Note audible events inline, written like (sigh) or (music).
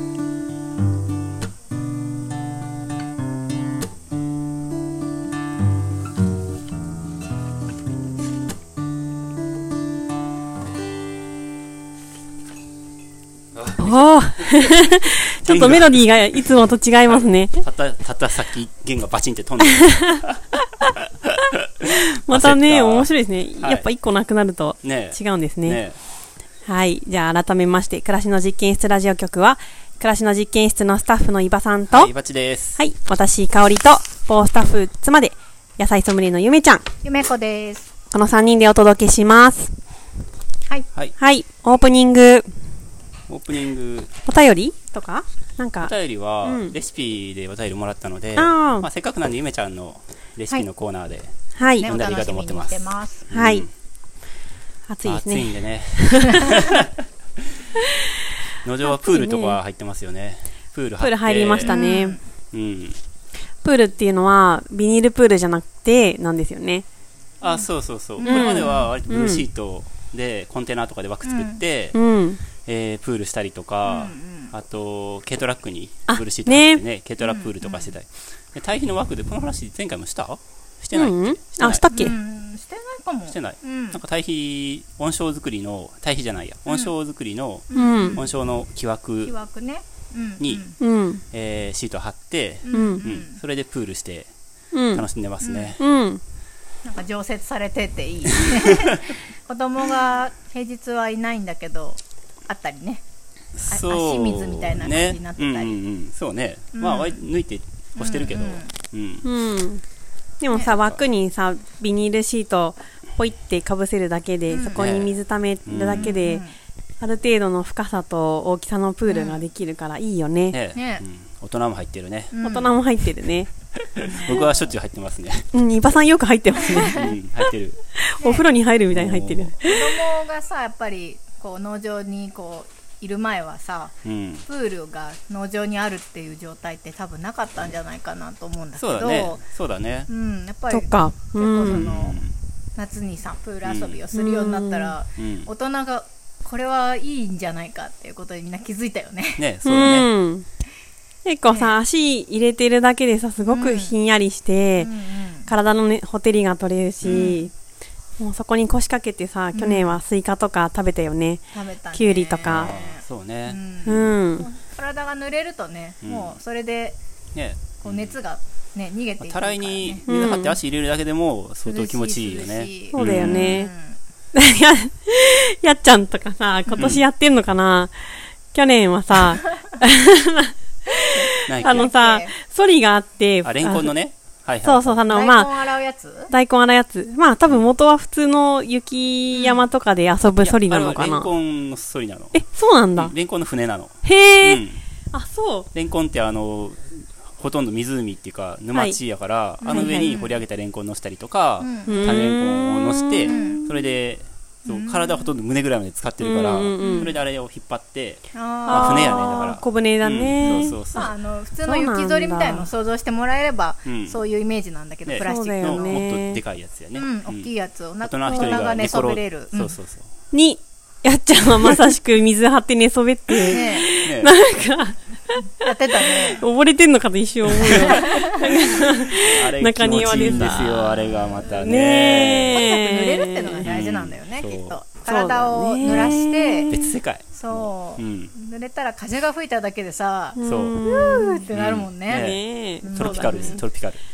おお (laughs) ちょっとメロディーがいつもと違いますね。たった、たったさっき弦がバチンって飛んでる。また焦っね、た面白いですね。はいやっぱ一個なくなると (laughs) ねえ違うんですね。ねはい。じゃあ改めまして、暮らしの実験室ラジオ局は、暮らしの実験室のスタッフの伊庭さんと、は、はいい、バチです。私、香りと、某スタッフ、妻で、野菜ソムリエのゆめちゃん、ゆめこです。この3人でお届けします。はい。はい、はい。オープニング、オープニング、お便りとかなんかお、便りはうん、レシピでお便りもらったので、あーまあ、せっかくなんで、ゆめちゃんのレシピのコーナーで、はい。ね、飲おんだり楽がしとみ思にってましすてます。はういん。暑いです暑いね。ん (laughs) でね。農場はプールとか入ってますよね。プール入ってプール入りましたね。うんうん。プールっていうのは、ビニールプールじゃなくて、なんですよね。あ、そうそうそう。これまでは、割とブルーシートで、コンテナとかで枠作って、うん。えープールしたりとか、あと軽トラックにあブルーシート張ってね軽トラプールとかしてたり、で堆肥の枠でこの話前回もしたしてないっけ、うんうんてないあ、したっけ、うん、してないかも。してない、うんなんか堆肥温床作りの堆肥じゃないや温床作りの、うん。温床の木枠疑惑ね。うん。にうん。えーシート張って、う。うんん。うんそれでプールしてうん楽。しんでますね、うん。なんか常設されててい (laughs) いね。子供が平日はいないんだけど、あったりね。そう足水みたいな感じになってたりねうんうんうんそうね、うんまあ割と抜いて干してるけど、うんうんうん。でもさ、枠にさ、ビニールシート、ポイってかぶせるだけで、うんそこに水ためるだけで、ある程度の深さと大きさのプールができるからいいよね。ねねうん、大人も入ってるね、うん大人も入ってるね。僕はしょっちゅう入ってま (laughs) すね、うん、伊庭さんよく入ってますね。うん、入ってるお風呂に入るみたいに入ってる。子供がさ、やっぱり、こう、農場に、こう、いる前はさ、うんプールが農場にあるっていう状態って多分なかったんじゃないかなと思うんだけそうど、だね。そうだねう。ん、やっぱりとか。う結構そん。の夏にさプール遊びをするようになったら、うん。大人がこれはいいんじゃないかっていうことにみんな気づいたよね。ね、そうだね。うん。結構さ、足入れてるだけでさ、すごくひんやりして、体のね、ほてりが取れるし、もうそこに腰掛けてさ、去年はスイカとか食べたよね。食べたねきゅうりとかそうね。ううんん。体が濡れるとね、うんもうそれでね。こう熱が、ね逃げていくたからら、いねに、水張って足入れるだけでも相当気持ちいいよ涼ねしい涼しい。そうだようんね。や、やっちゃんとかさ、今年やってんのかな、去年はさ、うん。ないあのさええ、ソリがあって、あ、レンコンのね。はいはい。そうそう、あの、大まあ、根洗うやつ、大根洗うやつ。まあ、多分元は普通の雪山とかで遊ぶソリなのかあれなはレン。コンのソリなの。え、そうなんだうん。レンコンの船なの。へうえ、ん。あ、そう。レンコンってあの、ほとんど湖っていうか沼地やから、あの上に掘り上げたレンコン乗せたりとか、うんうーん種レンコンを乗せてん、それで、そううん体ほとんど胸ぐらいまで使ってるから、うんうんうんそれであれを引っ張って、ああー船やねだからあー小舟だね。うんそうそうそうまあ、あの普通の雪ぞりみたいのを想像してもらえればうんそういうイメージなんだけど、ねプラスチックそうのだよねもっとでかいやつやね、うん、大きいやつを、な大んか人一人が寝寝そ転べんでれる。そうそうそう、に、やっちゃんはまさしく水張って寝そべっうん。て、ねねなんか、えやってた (laughs) ね。溺れてんのかと一瞬思うよ。 (laughs) あれ気中持庭ちでさいいんですよあれがまたねとねにえかく濡れるってのが大事なんだよね、うんきっとう。体を濡らして、別世界そうう。ん濡れたら風が吹いただけでさ、そう、ふーってなるもんね。ねえ。トロピカルです、トロピカル